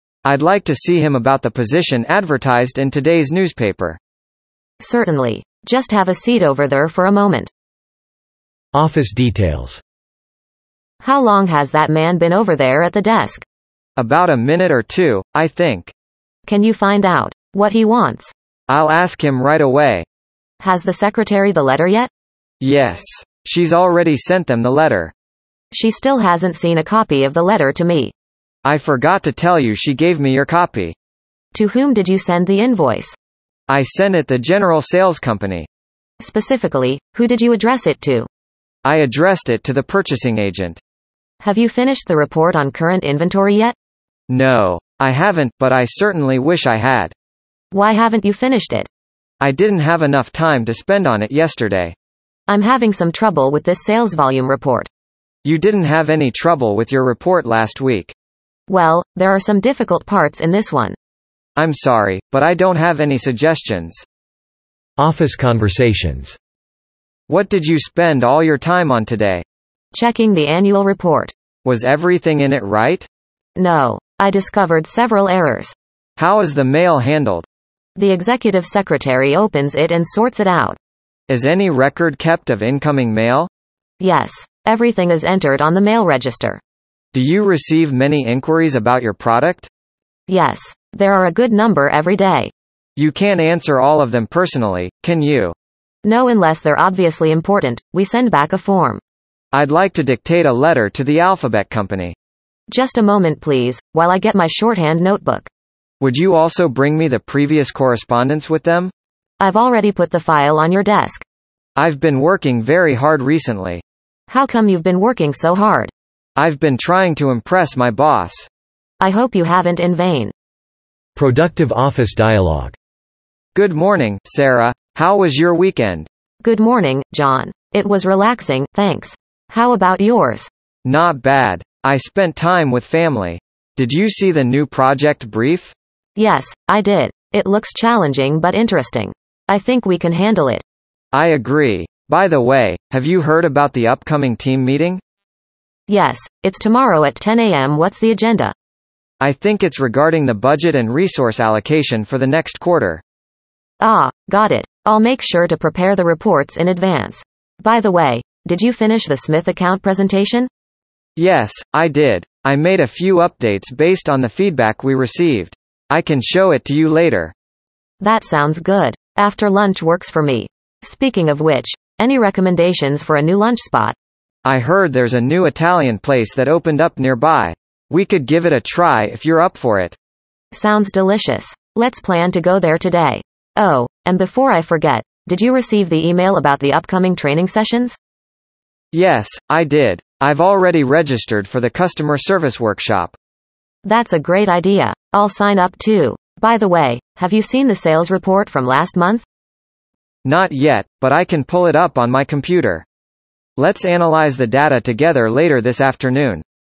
I'd like to see him about the position advertised in today's newspaper. Certainly. Just have a seat over there for a moment. Office details. How long has that man been over there at the desk? About a minute or two, I think. Can you find out what he wants? I'll ask him right away. Has the secretary the letter yet? Yes. She's already sent them the letter. She still hasn't seen a copy of the letter to me. I forgot to tell you she gave me your copy. To whom did you send the invoice? I sent it the General Sales Company. Specifically, who did you address it to? I addressed it to the purchasing agent. Have you finished the report on current inventory yet? No. I haven't, but I certainly wish I had. Why haven't you finished it? I didn't have enough time to spend on it yesterday. I'm having some trouble with this sales volume report. You didn't have any trouble with your report last week. Well, there are some difficult parts in this one. I'm sorry, but I don't have any suggestions. Office conversations. What did you spend all your time on today? Checking the annual report. Was everything in it right? No. I discovered several errors. How is the mail handled? The executive secretary opens it and sorts it out. Is any record kept of incoming mail? Yes. Everything is entered on the mail register. Do you receive many inquiries about your product? Yes. There are a good number every day. You can't answer all of them personally, can you? No, unless they're obviously important, we send back a form. I'd like to dictate a letter to the Alphabet Company. Just a moment, please, while I get my shorthand notebook. Would you also bring me the previous correspondence with them? I've already put the file on your desk. I've been working very hard recently. How come you've been working so hard? I've been trying to impress my boss. I hope you haven't in vain. Productive office dialogue. Good morning, Sarah. How was your weekend? Good morning, John. It was relaxing, thanks. How about yours? Not bad. I spent time with family. Did you see the new project brief? Yes, I did. It looks challenging but interesting. I think we can handle it. I agree. By the way, have you heard about the upcoming team meeting? Yes, it's tomorrow at 10 a.m. What's the agenda? I think it's regarding the budget and resource allocation for the next quarter. Ah, got it. I'll make sure to prepare the reports in advance. By the way, did you finish the Smith account presentation? Yes, I did. I made a few updates based on the feedback we received. I can show it to you later. That sounds good. After lunch works for me. Speaking of which, any recommendations for a new lunch spot? I heard there's a new Italian place that opened up nearby. We could give it a try if you're up for it. Sounds delicious. Let's plan to go there today. Oh, and before I forget, did you receive the email about the upcoming training sessions? Yes, I did. I've already registered for the customer service workshop. That's a great idea. I'll sign up too. By the way, have you seen the sales report from last month? Not yet, but I can pull it up on my computer. Let's analyze the data together later this afternoon.